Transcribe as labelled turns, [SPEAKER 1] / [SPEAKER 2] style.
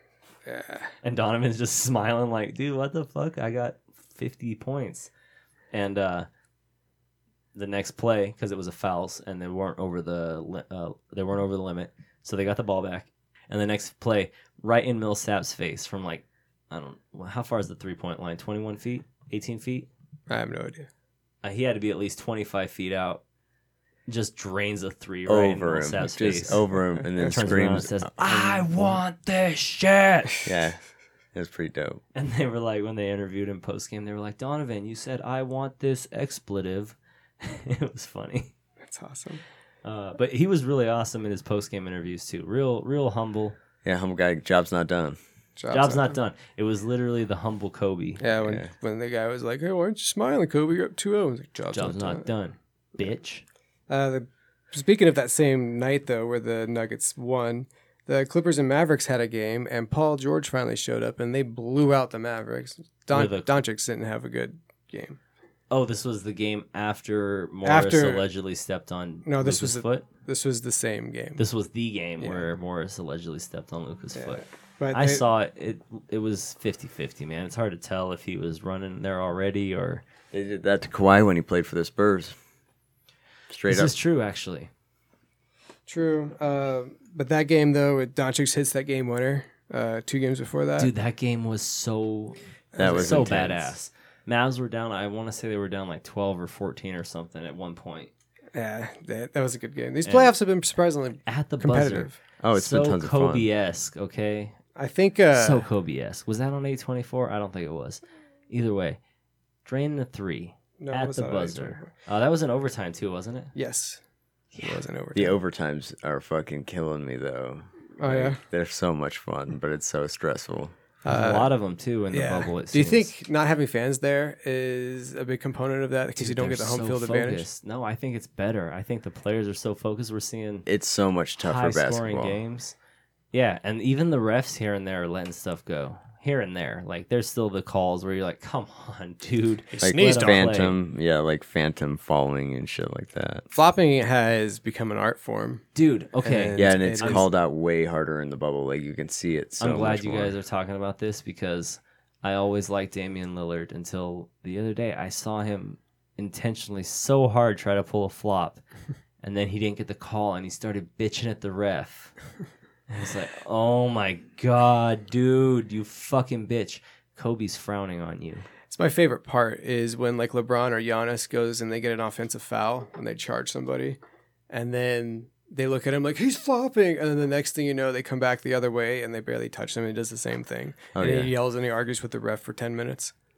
[SPEAKER 1] Yeah.
[SPEAKER 2] And Donovan's just smiling like, "Dude, what the fuck? I got 50 points." And uh the next play because it was a fouls and they weren't over the li- uh, they weren't over the limit, so they got the ball back. And the next play, right in Millsap's face from like I don't well, how far is the three point line? 21 feet, 18 feet.
[SPEAKER 1] I have no idea.
[SPEAKER 2] Uh, he had to be at least 25 feet out. Just drains a three right in
[SPEAKER 3] over him.
[SPEAKER 2] Millsap's
[SPEAKER 3] Just
[SPEAKER 2] face.
[SPEAKER 3] over him and then
[SPEAKER 2] turns around and
[SPEAKER 3] screams.
[SPEAKER 2] says, "I want this shit."
[SPEAKER 3] Yeah. It was pretty dope.
[SPEAKER 2] And they were like, when they interviewed him post game, they were like, "Donovan, you said I want this expletive." it was funny,
[SPEAKER 1] That's awesome.
[SPEAKER 2] uh, but he was really awesome in his post game interviews too. Real, real humble.
[SPEAKER 3] Yeah, humble guy, job's not done.
[SPEAKER 2] Job's not done. It was literally the humble Kobe.
[SPEAKER 1] Yeah, when,
[SPEAKER 3] Yeah.
[SPEAKER 1] when the guy was like, hey, why aren't you smiling, Kobe? You're up 2 0. Like, Job's,
[SPEAKER 2] Job's
[SPEAKER 1] not,
[SPEAKER 2] not
[SPEAKER 1] done.
[SPEAKER 2] done, bitch.
[SPEAKER 1] Uh, the, speaking of that same night, though, where the Nuggets won, the Clippers and Mavericks had a game, and Paul George finally showed up, and they blew out the Mavericks. Don,
[SPEAKER 2] With a-
[SPEAKER 1] Doncic didn't have a good game.
[SPEAKER 2] Oh, this was the game after Morris
[SPEAKER 1] After-
[SPEAKER 2] allegedly stepped on
[SPEAKER 1] No, this
[SPEAKER 2] Luka's
[SPEAKER 1] was the-
[SPEAKER 2] foot.
[SPEAKER 1] This was the same game.
[SPEAKER 2] This was the game
[SPEAKER 1] Yeah.
[SPEAKER 2] where Morris allegedly stepped on Luca's
[SPEAKER 1] Yeah.
[SPEAKER 2] foot.
[SPEAKER 1] but
[SPEAKER 2] I
[SPEAKER 1] they-
[SPEAKER 2] saw it. It it was 50-50, man. It's hard to tell if he was running there already or
[SPEAKER 3] They did that to Kawhi when he played for the Spurs. Straight
[SPEAKER 2] this
[SPEAKER 3] up.
[SPEAKER 2] is true actually.
[SPEAKER 1] True. Uh, but that game, though, with Doncic hits that game winner uh, two games before that.
[SPEAKER 2] Dude, that game was so
[SPEAKER 3] That was
[SPEAKER 2] so badass.
[SPEAKER 3] intense.
[SPEAKER 2] Mavs were down. I want to say they were down like twelve or fourteen or something at one point.
[SPEAKER 1] Yeah, that, that was a good game. These playoffs have been surprisingly
[SPEAKER 2] At the
[SPEAKER 1] competitive.
[SPEAKER 2] buzzer,
[SPEAKER 3] Oh, it's
[SPEAKER 2] so
[SPEAKER 3] been tons of fun.
[SPEAKER 2] Kobe-esque. Okay,
[SPEAKER 1] I think. Uh,
[SPEAKER 2] so Kobe-esque. Was that on eight twenty four? I don't think it was. Either way, drain the three
[SPEAKER 1] no, it
[SPEAKER 2] at
[SPEAKER 1] was
[SPEAKER 2] the
[SPEAKER 1] not
[SPEAKER 2] buzzer.
[SPEAKER 1] 8:24.
[SPEAKER 2] Uh, that was an overtime too, wasn't it?
[SPEAKER 1] Yes. It was an overtime.
[SPEAKER 3] The overtimes are fucking killing me though.
[SPEAKER 1] Oh, yeah.
[SPEAKER 3] Like, They're so much fun, but it's so stressful.
[SPEAKER 2] There's
[SPEAKER 1] Uh,
[SPEAKER 2] a lot of them too in the bubble. It
[SPEAKER 1] Do you
[SPEAKER 2] seems.
[SPEAKER 1] think not having fans there is a big component of that because you
[SPEAKER 2] Dude,
[SPEAKER 1] don't
[SPEAKER 2] they're
[SPEAKER 1] get the home
[SPEAKER 2] so
[SPEAKER 1] field advantage?
[SPEAKER 2] focused. No, I think it's better. I think the players are so focused. We're seeing
[SPEAKER 3] It's so much tougher
[SPEAKER 2] high scoring
[SPEAKER 3] basketball.
[SPEAKER 2] games. Yeah, and even the refs here and there are letting stuff go. Here and there, like there's still the calls where you're like, "Come on, dude!"
[SPEAKER 3] Like
[SPEAKER 1] Sneezed on.
[SPEAKER 3] phantom, yeah, like phantom falling and shit like that.
[SPEAKER 1] Flopping has become an art form.
[SPEAKER 2] dude. Okay,
[SPEAKER 1] And
[SPEAKER 3] Yeah, and
[SPEAKER 1] it
[SPEAKER 3] it's
[SPEAKER 1] is-
[SPEAKER 3] called out way harder in the bubble. Like you can see it. So
[SPEAKER 2] I'm glad
[SPEAKER 3] much
[SPEAKER 2] you
[SPEAKER 3] more.
[SPEAKER 2] guys are talking about this because I always liked Damian Lillard until the other day I saw him intentionally so hard try to pull a flop and then he didn't get the call and he started bitching at the ref. And it's like, oh my god, dude, you fucking bitch. Kobe's frowning on you.
[SPEAKER 1] It's my favorite part is when like LeBron or Giannis goes and they get an offensive foul and they charge somebody, and then they look at him like he's flopping, and then the next thing you know they come back the other way and they barely touch him and he does the same thing.
[SPEAKER 3] Oh,
[SPEAKER 1] and
[SPEAKER 3] yeah.
[SPEAKER 1] he yells and he argues with the ref for ten minutes.